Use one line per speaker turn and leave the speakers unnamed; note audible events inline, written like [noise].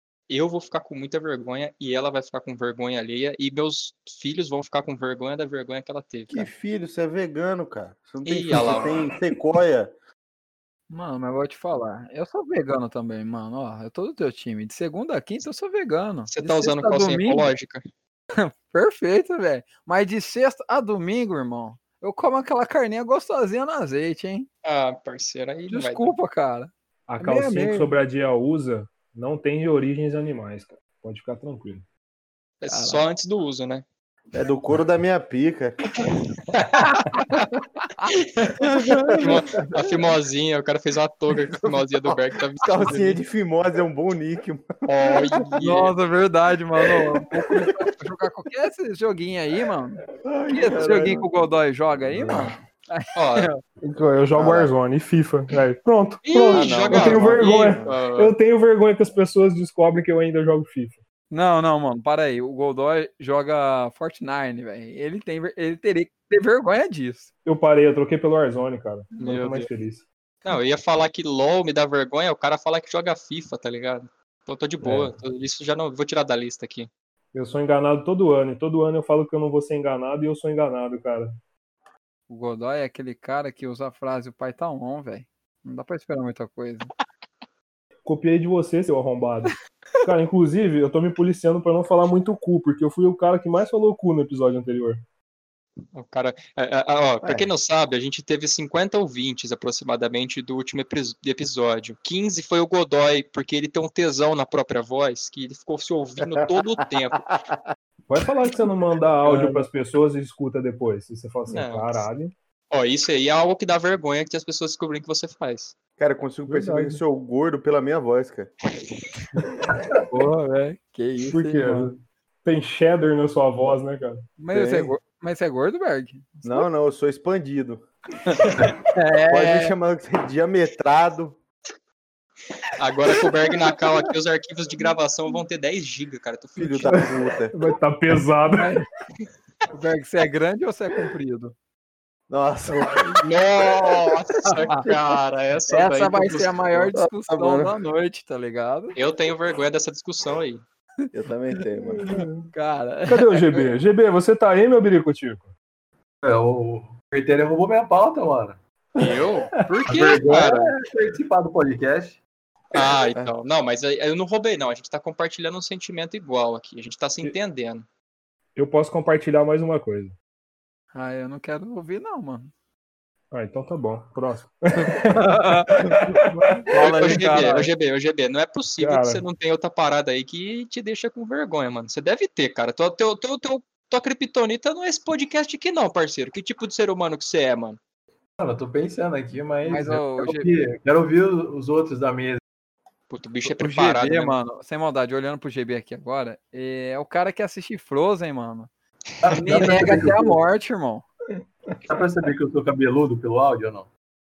eu vou ficar com muita vergonha e ela vai ficar com vergonha alheia e meus filhos vão ficar com vergonha da vergonha que ela teve,
que
cara.
filho, você é vegano, cara. Você não tem
Ih,
filho,
olha lá,
você tem sequoia.
Mano, mas eu vou te falar. Eu sou vegano também, mano. Ó, eu tô do teu time. De segunda a quinta eu sou vegano.
Você
De
tá usando
sexta a
calcinha
domingo,
ecológica?
Perfeito, velho. Mas de sexta a domingo, irmão, eu como aquela carninha gostosinha no azeite, hein?
Ah, parceiro, aí não vai dar.
Desculpa, cara. meio a
A calcinha que
meio.
Sobradiel usa não tem de origens animais, cara. Pode ficar tranquilo.
É
Caralho.
só antes do uso, né?
É do couro da minha pica.
Fimo- A fimosinha, o cara fez uma touca com a fimosinha do Berg. Tá vestido
Calcinha
ali.
de fimose é um bom nick, mano.
Olha,
Nossa, verdade, mano. Eu Vou começar
[laughs]
a jogar qualquer esse joguinho aí, mano.
Ai,
Que esse
caralho.
joguinho que o Godoy joga aí, mano.
ó,
Então, Eu jogo
Caralho.
Warzone e FIFA. Aí, pronto,
Ih,
pronto.
joga
eu tenho
Warzone.
vergonha.
ó,
Eu tenho vergonha que as pessoas descobrem que eu ainda jogo FIFA.
Não, não, mano, para aí. O Godoy joga Fortnite, velho. Ele, tem, ver- ele teria que ter vergonha disso.
Eu parei, eu troquei pelo Warzone, cara. Não
Meu
tô mais feliz.
Não, eu ia falar que LOL me dá vergonha, o cara fala que joga FIFA, tá ligado? Pô, tô de boa, tô- isso já não vou tirar da lista aqui.
Eu sou enganado todo ano. E todo ano eu falo que eu não vou ser enganado e eu sou enganado, cara.
O Godoy é aquele cara que usa a frase o pai tá on, velho. Não dá pra esperar muita coisa.
Copiei de você,
[laughs]
seu arrombado. Cara, inclusive, eu tô me policiando pra não falar muito cu, porque eu fui o cara que mais falou cu no episódio anterior.
O cara, é, é, ó, pra
Ué.
quem não sabe, a gente teve 50 ouvintes aproximadamente do último epis- episódio. 15 foi o Godoy, porque ele tem um tesão na própria voz, que ele ficou se ouvindo todo o tempo.
Vai falar que você não manda áudio pras pessoas e escuta depois. E você fala assim,
Não.
caralho.
Ó, isso aí é algo que dá vergonha que as pessoas descobrem que você faz.
Cara, eu consigo perceber
Verdade.
que eu sou gordo pela minha voz, cara.
Porra, velho. Que isso,
Por quê?
hein, mano?
Tem cheddar na sua voz, né, cara?
Mas você, é
Tem.
go- mas você é gordo, Berg?
Não, não, eu sou expandido. Pode me
É.
chamar de diametrado.
Agora com o Berg na cal aqui, os arquivos de gravação vão ter 10 GB, cara. Tô
Filho
fudido.
da puta.
[laughs]
Vai estar pesado.
Berg, você é grande ou você é comprido?
Nossa,
Nossa, cara, essa, daí
Essa
tá
vai ser a
buscando.
maior discussão
mano.
da noite, tá ligado?
Eu tenho vergonha dessa discussão aí.
eu também tenho, mano.
Cara, [laughs]
Cadê o GB? GB, você tá aí, meu biricutico?
É, o Critério roubou minha pauta, mano.
Eu? Por quê,
Vergonha
cara?
é participar do podcast.
Ah, então. Não, mas aí- eu não roubei, não. A gente tá compartilhando um sentimento igual aqui. A gente tá se entendendo.
Eu posso compartilhar mais uma coisa.
Ah, eu não quero ouvir, não, mano.
Ah, então tá bom. Próximo.
Fala
Ô,
aí,
GB,
cara.
ô, GB, ô, GB, não é possível
Cara.
que você não tenha outra parada aí que te deixa com vergonha, mano. Você deve ter, cara. Tua, teu, teu, teu, tua criptonita não é esse podcast aqui, não, parceiro. Que tipo de ser humano que você é, mano?
Mano, Ah, eu tô pensando aqui, mas.
Mas,
eu
ô,
quero,
GB.
ouvir, quero ouvir os os outros da mesa.
Puto, o bicho é
O
preparado.
GB,
mesmo.
mano, sem maldade, olhando pro GB aqui agora, é o cara que assiste Frozen, mano.
Dá
Nem
pra
nega
saber que
até
eu
a
sou-
morte, irmão.
Dá pra saber que eu sou cabeludo pelo áudio ou não?